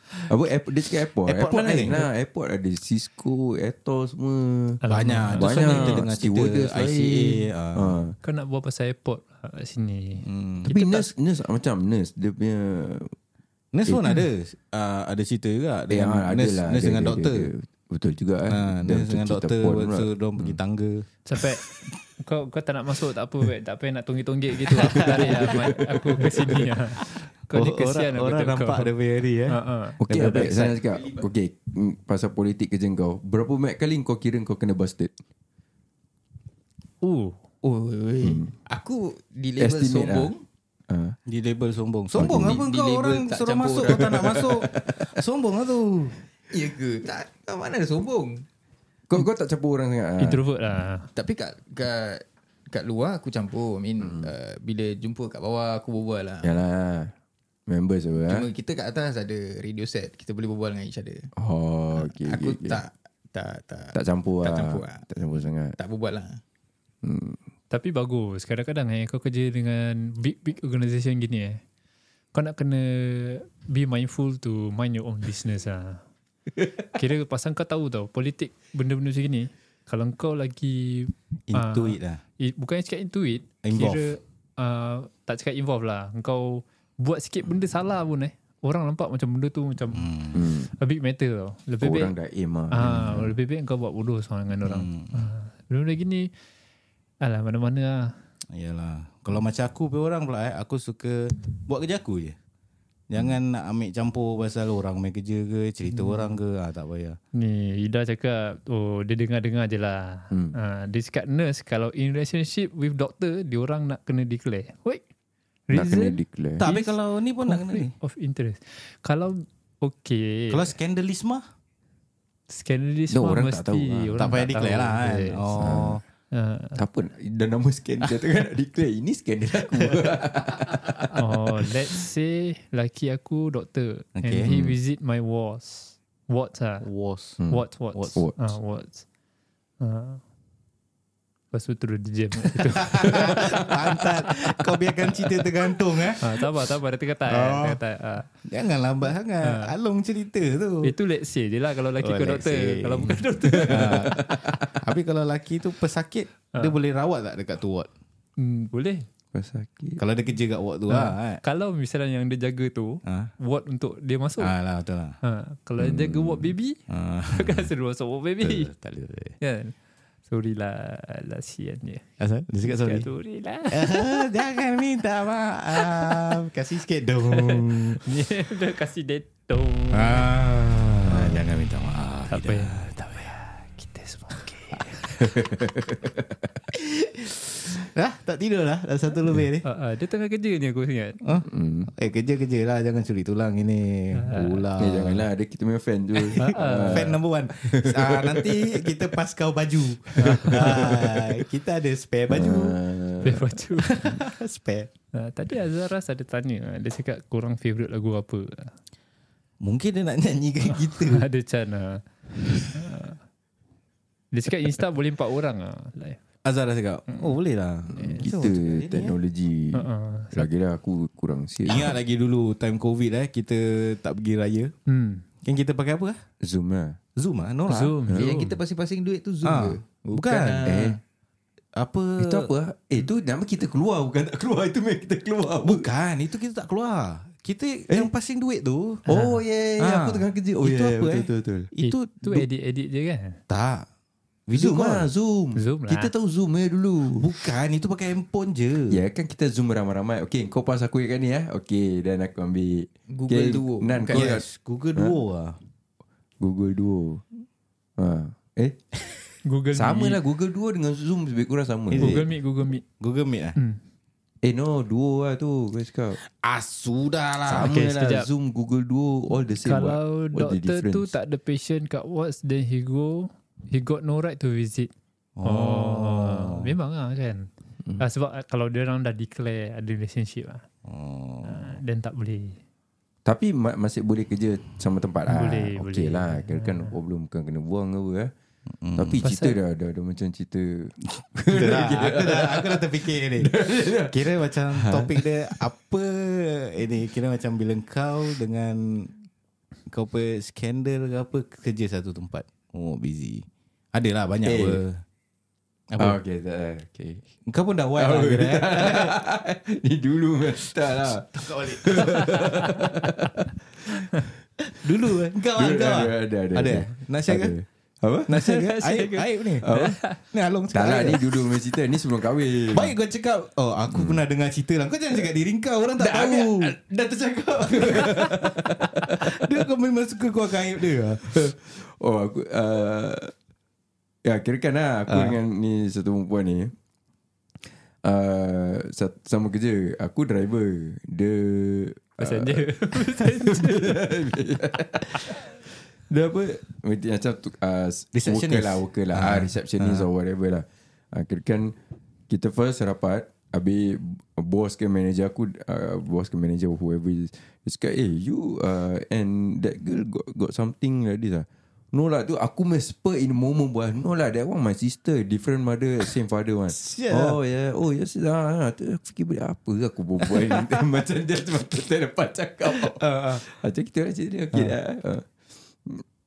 Apa airport, dia cakap airport. Airport Airport, mana lain ni? Ah, lah. Airport ada Cisco, Atoll semua. Banyak Alamak. Tu Banyak. selalu Kita dengar cerita Stewardess lain. ICA ah. Ha. Kau nak buat pasal airport ah, kat sini. Hmm. Tapi nurse, nurse macam nurse dia punya Nurse pun ada ah, Ada cerita juga eh, dengan ah, ada Nurse, lah. nurse Dia- dengan dia- doktor dia- dia- Betul juga eh. Ah, Nurse Dia macam dengan cerita doktor porn lah. pula. So diorang pergi tangga Sampai kau kau tak nak masuk tak apa weh. tak payah nak tonggik-tonggik gitu aku tarik lah Mat. aku ke sini lah. Ah. kau Oh, ni kesian lah Orang, orang nampak dia punya hari eh. Okay, apa saya nak cakap. Okay, mm, pasal politik kerja kau. Berapa banyak kali kau kira kau kena busted? Uh, Oh, hmm. aku di label Estimate lah. sombong. Ah. Di label sombong Sombong apa di kau label orang tak Suruh campur masuk orang. Kau tak nak masuk Sombong lah tu Ya ke? Tak, kau mana ada sombong? Kau, kau tak campur orang sangat. ah? introvert lah. Tapi kat kat kat luar aku campur. I mean hmm. uh, bila jumpa kat bawah aku berbual Ya. lah. Yalah. Members apa. ah? Cuma kita kat atas ada radio set. Kita boleh berbual dengan each other. Oh, okay, aku okay, okay. tak tak tak tak campur tak lah. campur lah. Tak campur sangat. tak berbual lah. Tapi bagus. Kadang-kadang eh, kau kerja dengan big big organisation gini eh. Kau nak kena be mindful to mind your own business lah. Kira pasal kau tahu tau, politik benda-benda macam ni. Kalau kau lagi... Into ah, it lah i- Bukan cakap intuit. Involve. Kira uh, tak cakap involve lah. Kau buat sikit benda salah pun eh. Orang nampak macam benda tu macam Hmm. a big matter tau. Lebih baik Orang dah aim lah. Ah, lebih baik kau buat bodoh seorang dengan orang. Hmm. Ah, benda gini alah mana-mana lah. Yalah. Kalau macam aku pun orang pula eh, aku suka buat kerja aku je. Jangan nak ambil campur pasal orang main kerja ke, cerita hmm. orang ke, ah tak payah. Ni Ida cakap Oh dia dengar-dengar je lah hmm. uh, Dia cakap nurse Kalau in relationship with doctor Diorang nak kena declare Wait Nak kena Reason declare Tak, habis kalau ni pun nak kena ni. of interest Kalau Okay Kalau skandalisme, Scandalisme No, orang mesti tak tahu lah. orang tak payah declare lah kan. Yes. Oh. Ah, Tak apa Dah nama scan Dia tengah nak declare Ini scan dia aku oh, let's say laki aku doktor okay. Okay. Hmm. and he visit my wards. Wards ah. Was. Hmm. Wards, wards. Wards. Wards. Ah, wards. Ah. Lepas tu terus dia jam kat situ. Pantat. Kau biarkan cerita tergantung eh. ah, tak apa, tak apa. Dia tengah tak. Oh. Oh. tak ah. Jangan lambat sangat. Alung cerita tu. Itu let's say je lah kalau Oh, laki oh, kau let's doktor. say. Kalau bukan doktor. Ah. Habis kalau lelaki tu pesakit, dia boleh rawat tak dekat tu ward? hmm, boleh. Kau sakit Kalau dia kerja kat ward tu lah kan. Kalau misalnya yang dia jaga tu, Ah. ward untuk dia masuk. Ah lah betul lah. Ha, kalau hmm. jaga ward baby, Ah. kan suruh masuk ward baby. Tak boleh. Kan? Sorry lah, lah sian dia. Asal? Dia cakap sorry. Sorry lah. Ah, Jangan minta maaf. Kasih sikit dong. Ni Dia kasih detong. Ah, jangan minta maaf. Tak Ida. payah. Tak payah. Kita semua okay. Dah, tak tidur lah. Dah satu lebih ni. uh, uh, dia tengah kerja ni aku ingat. Huh? Eh, kerja-kerja lah. Jangan curi tulang ini. Ulang. Ya janganlah Ada kita punya fan tu Fan number one Ah, Nanti kita pas kau baju Ah, Kita ada spare baju Ah, Dia baju. Spare uh, tadi Azaras ada tanya. ah, Dia cakap korang favourite lagu apa? Mungkin dia nak nyanyikan kita ada Chan lah. Ah. Dia cakap Insta boleh empat orang lah. Live. Azhar dah cakap Oh boleh lah Kita teknologi Uh-uh. Lagilah aku kurang sikit Ingat lagi dulu Time covid eh Kita tak pergi raya Hmm. Kan kita pakai apa lah Zoom lah Zoom lah Nora Zoom. Eh, yang kita pasing-pasing duit tu Zoom Ah, ke? bukan. ah. Eh Apa Itu apa ah? Eh tu nama kita keluar Bukan tak keluar Itu memang kita keluar Bukan Itu kita tak keluar Kita yang passing duit tu Oh yeah, yeah. Ah. Aku tengah kerja Oh Itu yeah, apa, betul, eh? betul, betul. Itu Itu edit-edit je kan? Tak Video Video Zoom lah call Zoom. Zoom lah. Kita tahu Zoom eh dulu Bukan Itu pakai handphone je Ya yeah, kan kita Zoom ramai-ramai Okay kau pas aku ikan ni eh Okay dan aku ambil Google okay, Duo. Nan Bukan kau Yes Google Duo lah Google Duo ha. Eh Google Sama Meet. lah Google Duo dengan Zoom Lebih kurang sama Kan Google Meet, Google Meet. Google Meet lah Hmm. Eh no Duo lah tu Kau cakap Ah sudah lah Sama Okay, okay, lah sekejap. Zoom Google Duo All the same Kalau what? What's the doktor tu difference? tak ada patient kat wards then he go he got no right to visit. Oh, memang lah kan. Hmm. Ah, sebab ah, kalau dia orang dah declare ada relationship ah, oh. ah, then tak boleh. Tapi ma- masih boleh kerja sama tempat lah. Boleh, okay boleh. lah. Kira kan problem bukan kena buang ke apa eh. Tapi cerita dah, dah, dah macam cerita Dah, dah, aku, dah, aku dah terfikir ni Kira macam topik dia Apa Ini kira macam bila kau dengan Kau apa Skandal ke apa Kerja satu tempat Oh busy Adalah banyak Eh. apa Apa Ah, okay, tak, eh, okay. Kau pun dah wild lah Oh, kira, eh? Ni dulu mas, tak lah. Kau balik Dulu eh Kau lah Dulu kau ada, lah ada, ada, Ada ada. Nak share ke? Ada. Apa? Nak share ke? Share Aib, ke? aib ni Apa? Ni Along Tak cakap lah, aib. ni dulu punya cerita. Ni sebelum kahwin. Baik kau cakap Oh aku hmm. pernah dengar cerita lah Kau jangan cakap diri kau Orang tak Dah, tahu dah, dah tercakap. Dia kau memang suka kau akan aib dia oh, aku... Uh, ya, kira kan Ah. lah. Aku dengan ni satu perempuan ni. Uh, sat- sama kerja. Aku driver. Dia uh, Passenger. Dia apa Macam tu uh, Receptionist. Worker lah Worker lah ha. Receptionist or whatever lah uh, Kira kan Kita first rapat Habis Bos ke manager aku uh, Bos ke manager Whoever it is Dia cakap Eh you uh, And that girl got, got something like this lah No lah tu Aku must spur in the moment buat No lah that one my sister Different mother Same father one Sial. Oh yeah Oh yes ah, ah. Tu aku fikir boleh apa ke Aku berbual ni? Macam dia cuma Kita dapat cakap Macam kita lah cerita Okay lah Ah.